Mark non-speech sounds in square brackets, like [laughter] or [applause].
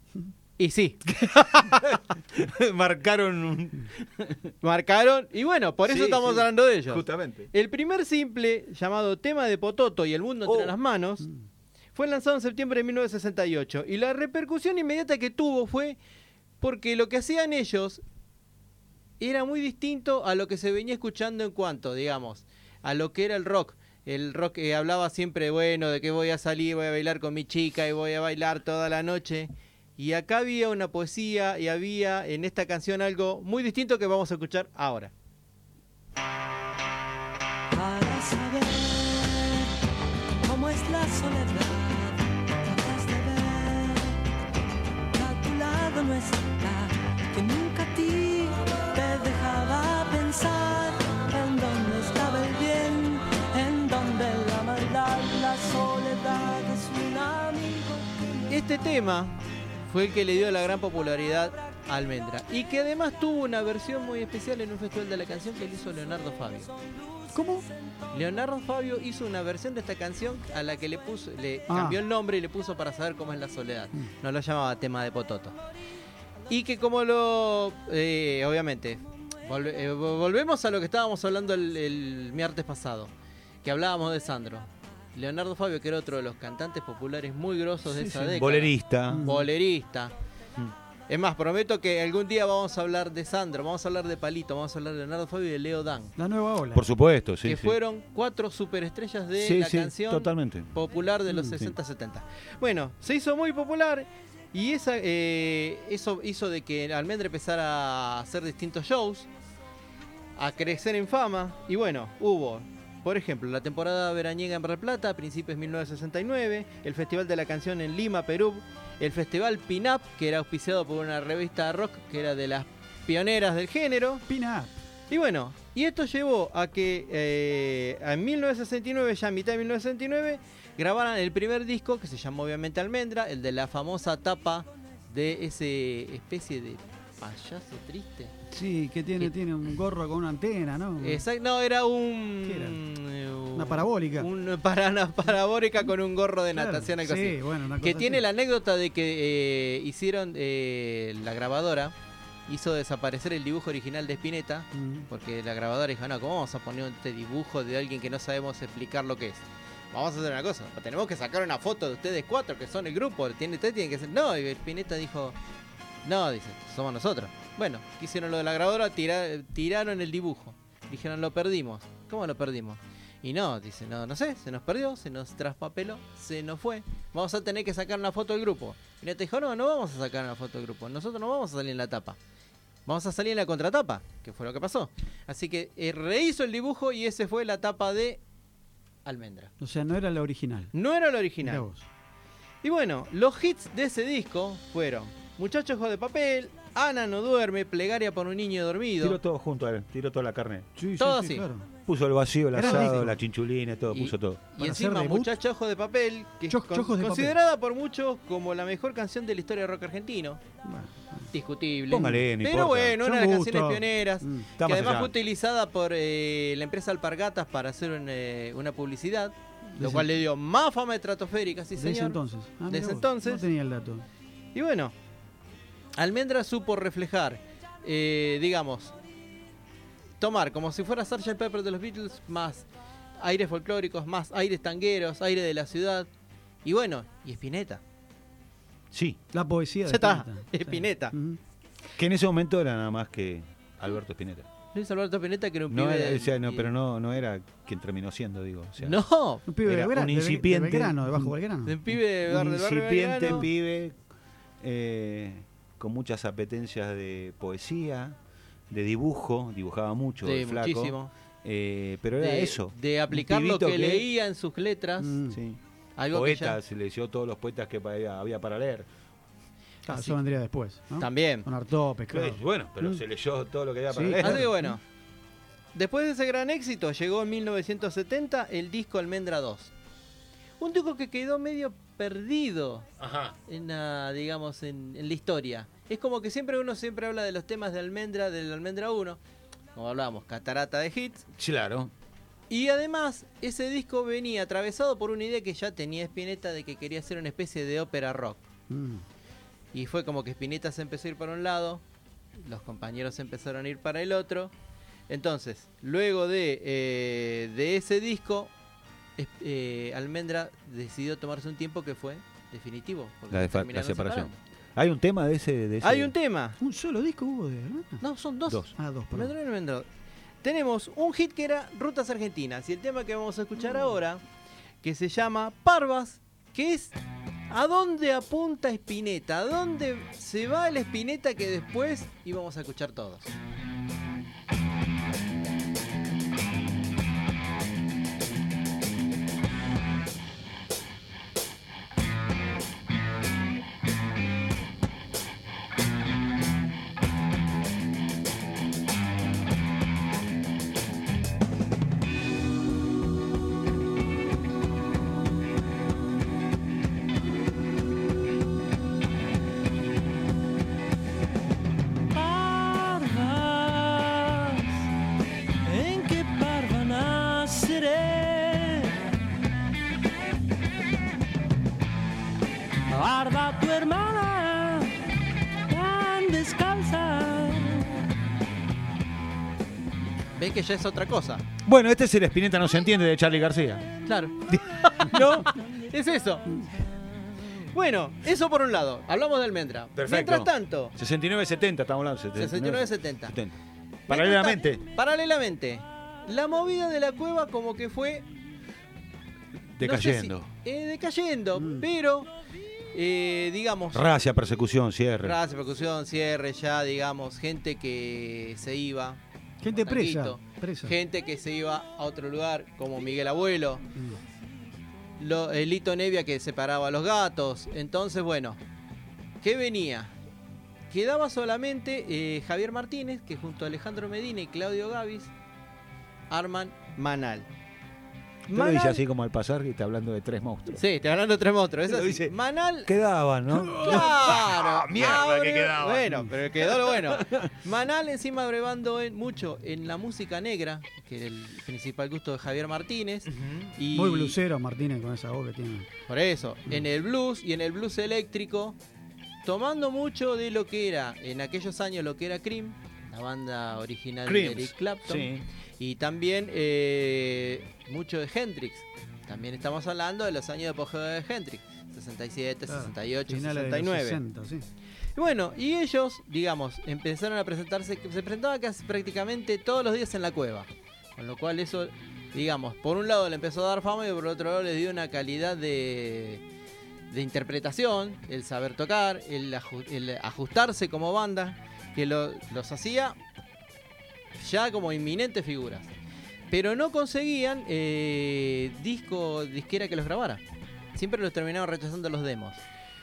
Y sí, [laughs] Marcaron un... marcaron. Y bueno, por eso Sí, estamos sí. hablando de ellos. Justamente. El primer simple, llamado Tema de Pototo y el mundo entre Oh. las manos, fue lanzado en septiembre de 1968. Y la repercusión inmediata que tuvo fue porque lo que hacían ellos era muy distinto a lo que se venía escuchando en cuanto, digamos, a lo que era el rock. El rock que hablaba siempre, bueno, de que voy a salir, voy a bailar con mi chica y voy a bailar toda la noche. Y acá había una poesía y había en esta canción algo muy distinto que vamos a escuchar ahora. para saber cómo es la soledad. Tratas de ver a tu lado no está, que nunca a ti te dejaba pensar en dónde estaba el bien, en dónde la maldad, la soledad es un amigo. Este tema fue el que le dio la gran popularidad a Almendra y que además tuvo una versión muy especial en un festival de la canción que le hizo Leonardo Fabio. ¿Cómo? Leonardo Fabio hizo una versión de esta canción a la que le puso, le Ah. cambió el nombre y le puso para saber cómo es la soledad. No lo llamaba tema de Pototo. Y que como lo, eh, obviamente, volve- eh, vo- volvemos a lo que estábamos hablando el, el martes pasado, que hablábamos de Sandro. Leonardo Fabio, que era otro de los cantantes populares muy grosos de Sí, esa sí. década Bolerista. bolerista. Es más, prometo que algún día vamos a hablar de Sandro, vamos a hablar de Palito, vamos a hablar de Leonardo Fabio y de Leo Dan. La nueva ola. Por supuesto, sí. que sí. fueron cuatro superestrellas de Sí, la sí, canción totalmente. popular de los Mm, sí. 60-70. Bueno, se hizo muy popular y esa, eh, eso hizo de que Almendra empezara a hacer distintos shows, a crecer en fama. Y bueno, hubo, por ejemplo, la temporada veraniega en Mar del Plata, a principios de 1969, el Festival de la Canción en Lima, Perú, el Festival Pin-Up, que era auspiciado por una revista rock que era de las pioneras del género. Pina. Y bueno, y esto llevó a que eh, en 1969, ya a mitad de 1969, grabaran el primer disco que se llamó obviamente Almendra, el de la famosa tapa de ese especie de payaso triste. Sí, que tiene, ¿Qué? tiene un gorro con una antena, ¿no? Exacto, no, era un... ¿Qué era? eh, Una parabólica. Un, para, una parabólica con un gorro de Claro, natación, algo sí, así. bueno, una Que cosa tiene así. la anécdota de que eh, hicieron eh, la grabadora, hizo desaparecer el dibujo original de Spinetta, Mm. porque la grabadora dijo, no, ¿cómo vamos a poner este dibujo de alguien que no sabemos explicar lo que es? vamos a hacer una cosa, tenemos que sacar una foto de ustedes cuatro que son el grupo, tiene, ustedes tienen que ser... No, y Spinetta dijo, no, dice, somos nosotros. Bueno, ¿qué hicieron lo de la grabadora? Tira- tiraron el dibujo. Dijeron, lo perdimos. ¿Cómo lo perdimos? Y no, dice, no, no sé, se nos perdió, se nos traspapeló, se nos fue. Vamos a tener que sacar una foto del grupo. Y te dijo, no, no vamos a sacar una foto del grupo. Nosotros no vamos a salir en la tapa. Vamos a salir en la contratapa, que fue lo que pasó. Así que eh, rehizo el dibujo y ese fue la tapa de Almendra. O sea, no era la original. No era Mirá original. Y bueno, los hits de ese disco fueron Muchacho Ojo de Papel, Ana no duerme, Plegaria por un niño dormido. Tiró todo junto a él, tiró toda la carne. Sí, sí, Todo sí, así. claro. Puso el vacío, el Era asado, rico. la chinchulina, todo, Y- puso todo. Y Para encima, hacer debut. Muchacho Ojo de Papel, que es con- de Papel. considerada por muchos como la mejor canción de la historia del rock argentino. Bueno, Discutible. Póngale, no Pero importa. bueno, una de las canciones pioneras. Mm. Que más además allá. fue utilizada por eh, la empresa Alpargatas para hacer un, eh, una publicidad, lo Desde- cual le dio más fama estratosférica, sí de señor. ese entonces. Ah, Desde vos, entonces. No tenía el dato. Y bueno, Almendra supo reflejar, eh, digamos, tomar como si fuera Sgt. Pepper de los Beatles, más aires folclóricos, más aires tangueros, aire de la ciudad. Y bueno, y Spinetta. Sí, La poesía de está, Spinetta. Spinetta. Que en ese momento era nada más que Alberto Spinetta. Luis Alberto Spinetta que era un No pibe era, de- o sea, no, pero no, no era quien terminó siendo, digo. o sea, No, Un pibe de, Era un de Be- incipiente. de Belgrano, de Bajo Belgrano. de un pibe de un incipiente Belgrano. pibe eh, con muchas apetencias de poesía, de dibujo, dibujaba mucho, Sí, el flaco. muchísimo. eh, pero era de, eso. de aplicar lo que, que- leía en sus letras. Mm. Sí. Algo que Poetas, se leyó todos los poetas que había, había para leer. Así. eso vendría después. ¿no? ya- También. Con Artopes, claro. Bueno, pero Mm. se leyó todo lo que había para Sí, leer. Así que bueno, después de ese gran éxito, llegó en 1970 el disco Almendra 2. Un disco que quedó medio perdido Ajá. en la, digamos, en, en la historia. Es como que siempre uno siempre habla de los temas de Almendra, del Almendra 1, como hablábamos, catarata de hits. Claro. Y además, ese disco venía atravesado por una idea que ya tenía Spinetta de que quería hacer una especie de ópera rock. Mm. Y fue como que Spinetta se empezó a ir para un lado, los compañeros empezaron a ir para el otro. Entonces, luego de, eh, de ese disco, eh, Almendra decidió tomarse un tiempo que fue definitivo. porque La, separación. separando. Hay un tema de ese. De ese- Hay un tema. Un solo disco hubo de Almendra? No, son dos. Dos. Ah, dos, perdón. Almendra y Almendra. Tenemos un hit que era Rutas Argentinas y el tema que vamos a escuchar ahora, que se llama Parvas, que es ¿A dónde apunta Spinetta? ¿A dónde se va el Spinetta que después íbamos a escuchar todos? Ven que ya es otra cosa. Bueno, este es el Spinetta no se entiende de Charlie García. Claro. [laughs] no, es eso. Bueno, eso por un lado. Hablamos de Almendra. Perfecto. Mientras tanto, 69-70, estamos hablando. 69-70. 70. Paralelamente, Paralelamente, la movida de la cueva como que fue decayendo. No sé si- eh, decayendo, Mm. pero eh, digamos, Racia, persecución, cierre. raza, percusión, cierre, ya digamos, gente que se iba, Gente presa. Gente que se iba a otro lugar, como Miguel Abuelo, Mm. lo, el Lito Nevia que separaba a los gatos. Entonces, bueno, ¿qué venía? Quedaba solamente eh, Javier Martínez, que junto a Alejandro Medina y Claudio Gavis arman Manal. Usted lo dice así como al pasar y está hablando de tres monstruos. Sí, te hablando de tres monstruos. Lo Eso dice. Manal Quedaban, ¿no? Claro. [laughs] mierda, que abre- quedaba. Bueno, pero quedó lo bueno. Manal encima abrevando en, mucho en la música negra, que era el principal gusto de Javier Martínez. y Muy blusero Martínez con esa voz que tiene. Por eso, en el blues y en el blues eléctrico, tomando mucho de lo que era en aquellos años lo que era Cream, la banda original Creams. de Eric Clapton, Sí. y también eh, mucho de Hendrix. También estamos hablando de los años de apogeo de Hendrix, 67, Claro, 68, finales de los 69. 60, sí. Y bueno, y ellos, digamos, empezaron a presentarse, se presentaban casi prácticamente todos los días en la cueva. Con lo cual eso, digamos, por un lado le empezó a dar fama y por otro lado les dio una calidad de, de interpretación, el saber tocar, el, aju- el ajustarse como banda, que lo- los hacía ya como inminentes figuras. Pero no conseguían eh, disco, disquera que los grabara. Siempre los terminaban rechazando los demos.